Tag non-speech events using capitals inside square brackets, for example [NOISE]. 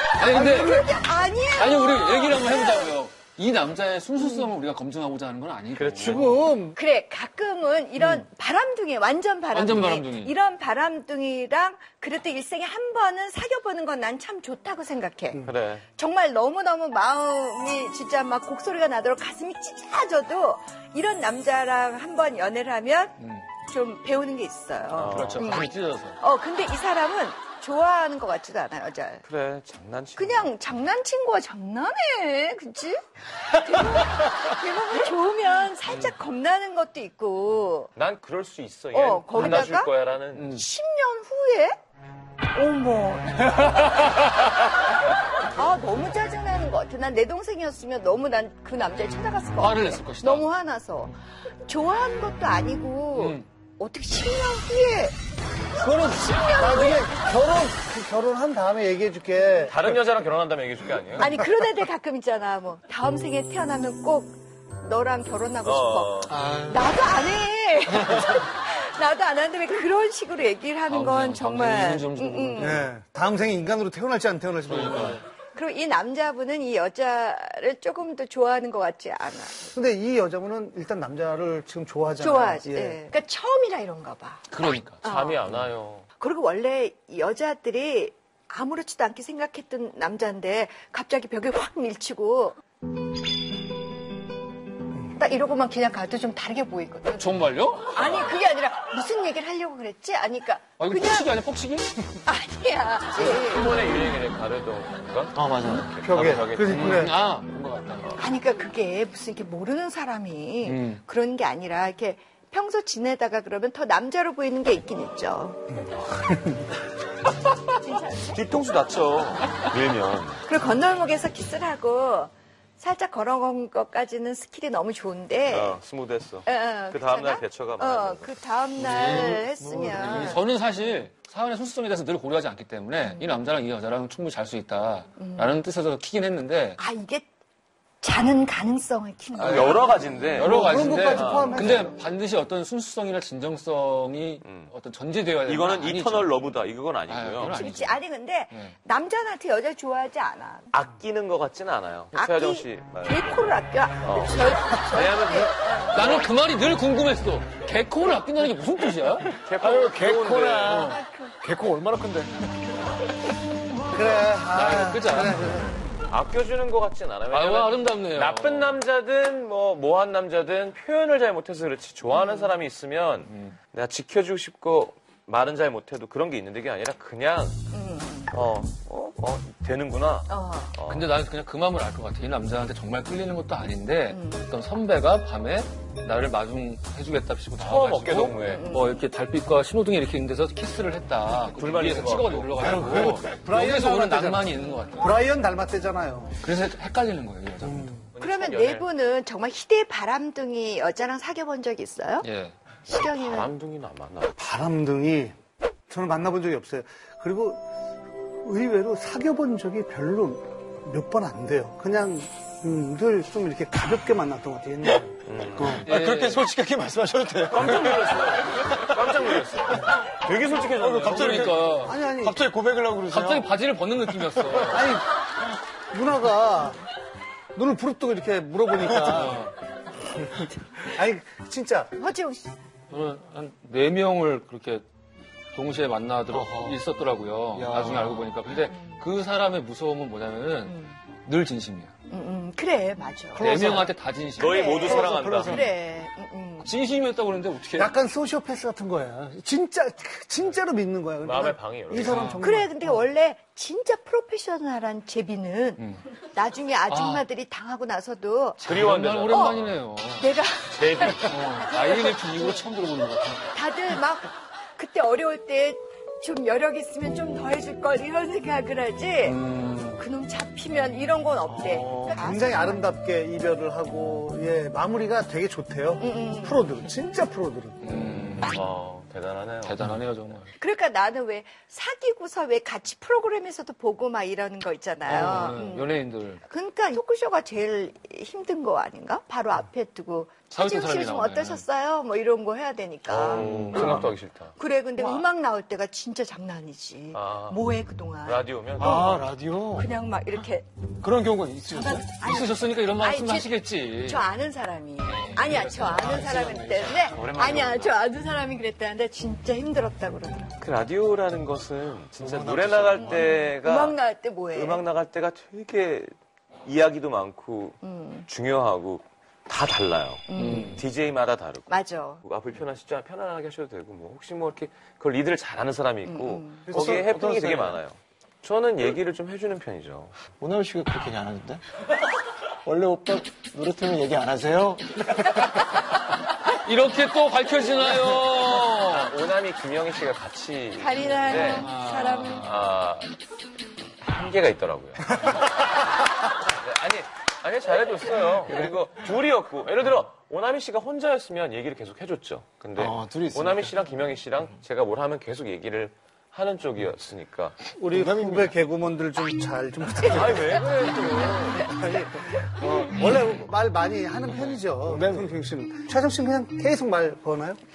아니, 근데. 아니에요. 아니 우리 얘기를 한번 해보자고요. 이 남자의 순수성을 우리가 검증하고자 하는 건 아니고. 그렇죠. 지금 그래 가끔은 이런 바람둥이 완전 바람둥이, 음. 완전 바람둥이. 이런 바람둥이랑 그래도 일생에 한 번은 사귀어보는 건 난 참 좋다고 생각해. 음. 그래. 정말 너무너무 마음이 진짜 막 곡소리가 나도록 가슴이 찢어져도 이런 남자랑 한 번 연애를 하면 음. 좀 배우는 게 있어요. 그렇죠. 음. 많이 찢어서. 어 근데 이 사람은 좋아하는 것 같지도 않아요. 잘. 그래, 장난치. 그냥 장난친 거야 장난해 그치? 대부분, 대부분 좋으면 살짝 겁나는 것도 있고 난 그럴 수 있어. 어, 얘는 거기다가- 만나줄 거야라는. 음. 10년 후에? [LAUGHS] 어머 아 너무 짜증나는 것 같아 난 내 동생이었으면 너무 난 그 남자를 찾아갔을 것 같아 화를 냈을 것이다. 너무 화나서 좋아하는 것도 아니고 음. 어떻게 10년 후에 그거는 나중에 결혼 그 결혼한 다음에 얘기해 줄게. 다른 여자랑 결혼한다면 얘기해줄 게 아니에요? 아니 그런 애들 가끔 있잖아 뭐 다음 생에 태어나면 꼭 너랑 결혼하고 싶어 어. 나도 안 해. [LAUGHS] 나도 안 하는데 왜 그런 식으로 얘기를 하는 다음 생각, 다음 건 정말. 생각, 이런 점수 음, 음. 네. 다음 생에 인간으로 태어날지 안 태어날지 모르겠네. 그리고 이 남자분은 이 여자를 조금 더 좋아하는 것 같지 않아. 근데 이 여자분은 일단 남자를 지금 좋아하잖아요. 좋아하지. 예. 예. 그러니까 처음이라 이런가 봐. 그러니까. 어, 잠이 안 와요. 그리고 원래 여자들이 아무렇지도 않게 생각했던 남자인데 갑자기 벽에 확 밀치고 딱 이러고만 그냥 가도 좀 다르게 보이거든. 정말요? 아니 그게 아니라 무슨 얘기를 하려고 그랬지? 아니 그러니까 아 이거 그냥 폭식이 아니야 폭식이? 아니야. 한 번에 유행이네, 가래도인가? 아 맞아. 벽에. 벽에. 그래서 음. 네. 그래. 아 그런 것 같다. 아니, 그러니까 그게 무슨 이렇게 모르는 사람이 음. 그런 게 아니라 이렇게 평소 지내다가 그러면 더 남자로 보이는 게 있긴 있죠. 뒤통수 났죠. 밀면. 그리고 건널목에서 키스를 하고 살짝 걸어간 것까지는 스킬이 너무 좋은데. 어, 스무드했어. 어, 어, 그 다음날 그렇잖아? 대처가 어, 많아요. 그 다음날 했으면. 저는 사실 사연의 순수성에 대해서 늘 고려하지 않기 때문에 이 남자랑 이 여자랑 충분히 잘 수 있다라는 뜻에서 키긴 했는데 아, 이게 자는 가능성을 키는 거야. 여러 가지인데. 네, 아. 여러 뭐 그런 가지인데 것까지 포함해서. 근데 반드시 어떤 순수성이나 진정성이 음. 어떤 전제되어야 되는 이거는 건 아니죠. 이터널 러브다. 이건 아니고요. 아, 그건 그치, 아니죠. 그치. 아니, 근데 네. 남자한테 여자 좋아하지 않아. 아끼는 것 같진 않아요. 서야정 그 씨 말. 개코를 아껴. 어. 절, 왜냐면 절대. 나는 그 말이 늘 궁금했어. 개코를 아낀다는 게 무슨 [LAUGHS] 뜻이야? 개코, 개코나. 개코 얼마나 큰데? 그래. 아, 그죠? 아껴주는 것 같진 않아요. 아유 뭐, 왜냐면 아름답네요. 나쁜 남자든 뭐 모한 남자든 표현을 잘 못해서 그렇지 좋아하는 사람이 있으면 내가 지켜주고 싶고 말은 잘 못해도 그런 게 있는데 그게 아니라 그냥 어, 어, 어, 되는구나. 뭐 어. 근데 나는 그냥 그 마음을 알 것 같아. 이 남자한테 정말 끌리는 것도 아닌데 음. 어떤 선배가 밤에 나를 마중해주겠다시고 처음 나와가지고 어깨동무에. 뭐 이렇게 달빛과 신호등이 이렇게 있는 데서 키스를 했다. 그 불만이 위에서 있을 찍어 것 같고. 아유, 올라가지고 그거 브라이언 여기서 오는 사람한테잖아. 낭만이 있는 것 같아. 브라이언 닮았대잖아요. 그래서 헷갈리는 거예요, 이 여자. 음. 그러면 연애. 네 분은 정말 희대 바람둥이 여자랑 사귀어본 적 있어요? 예. 시경이는 바람둥이는 안 만나. 바람둥이 저는 만나본 적이 없어요. 그리고 의외로 사귀어본 적이 별로 몇 번 안 돼요. 그냥 음, 늘좀 이렇게 가볍게 만났던 것 같아요. 옛날에. 음. 어. 아, 예. 그렇게 솔직하게 말씀하셔도 돼요. 깜짝 놀랐어요. 깜짝 놀랐어요. [LAUGHS] 되게 솔직해졌네요. 어, 갑자기 이렇게- 그러니까 아니 아니 갑자기 고백을 하고 그러세요? 갑자기 바지를 벗는 느낌이었어. 아니 누나가 눈을 부릅뜨고 이렇게 물어보니까 [LAUGHS] 아니 진짜 허지웅 씨. 음, 저는 한 네 명을 그렇게 동시에 만나도록 있었더라고요. 야. 나중에 알고 보니까. 근데 그 사람의 무서움은 뭐냐면은 늘 진심이야. 음, 음, 그래 맞아. 네 명한테 다 진심. 너희 그래. 모두 사랑한다. 그래. 음, 음. 진심이었다고 그러는데 어떻게? 약간 소시오패스 같은 거야. 진짜 진짜로 믿는 거야. 마음의 방해요. 이 사람 정말 그래 근데 원래 진짜 프로페셔널한 제비는 음. 나중에 아줌마들이 당하고 나서도 정말 그리워한다. 오랜만이네요. 내가 [LAUGHS] 제비. IMF 이후로 처음 들어보는 것 같아요. 다들 막 그때 어려울 때 좀 여력 있으면 좀 더 해줄 걸 이런 생각을 하지 음. 그놈 잡히면 이런 건 없대 아. 굉장히 아름답게 이별을 하고 예 마무리가 되게 좋대요. 프로들은 진짜 프로들은. 어, 대단하네요. 음, 대단하네요 정말. 그러니까 나는 왜 사귀고서 왜 같이 프로그램에서도 보고 막 이런 거 있잖아요 네, 음. 연예인들 그러니까 토크쇼가 제일 힘든 거 아닌가? 바로 앞에 두고 사회적 최지웅 사람이 어. 씨좀 나오네. 어떠셨어요? 뭐 이런 거 해야 되니까 오, 생각도 하기 싫다. 그래 근데 음악 나올 때가 진짜 장난이지 아. 뭐해 그동안 라디오면. 아 라디오 그냥 막 이렇게 그런 경우가 있어요. 있으셨으니까 이런 아니, 말씀 제- 하시겠지. 저 아는 네, 사람이 아니야 저 아는 사람이 그랬는데 아니야 저 아는 사람이 그랬다는데 진짜 힘들었다 그러더라고 그 라디오라는 것은 진짜 노래 나갈 때가 음악 나올 때 뭐해 그러니까 음악 나갈 때가 되게 이야기도 많고 음. 중요하고 다 달라요. 음. DJ마다 다르고. 맞아 뭐 앞을 편하시죠? 아, 편안하게 하셔도 되고 뭐 혹시 뭐 이렇게 그걸 리드를 잘하는 사람이 있고 음, 거기에 어떤- 해프닝이 어떤 되게 스타일이에요? 많아요. 저는 얘기를 좀 해주는 편이죠. 오나미 씨가 그렇게 얘기 안 하는데? 원래 오빠 노래팀은 얘기 안 하세요? 이렇게 또 밝혀지나요? 아, 오남이 김영희 씨가 같이 가리나 네. 하는 사람이 아, 한계가 있더라고요. 네, 아니, 아니, 잘해줬어요. 그리고 둘이었고, 예를 들어, 오나미 씨가 혼자였으면 얘기를 계속 해줬죠. 근데, 어, 둘이 있으니까. 오나미 씨랑 김영희 씨랑 제가 뭘 하면 계속 얘기를 하는 쪽이었으니까. 우리 후배 개구먼들 좀 잘 좀 부탁드려요. 아니, 왜 그래, 또. [LAUGHS] 원래 말 많이 하는 편이죠. 손경 씨는. 최정 씨는 그냥 계속 말 거나요?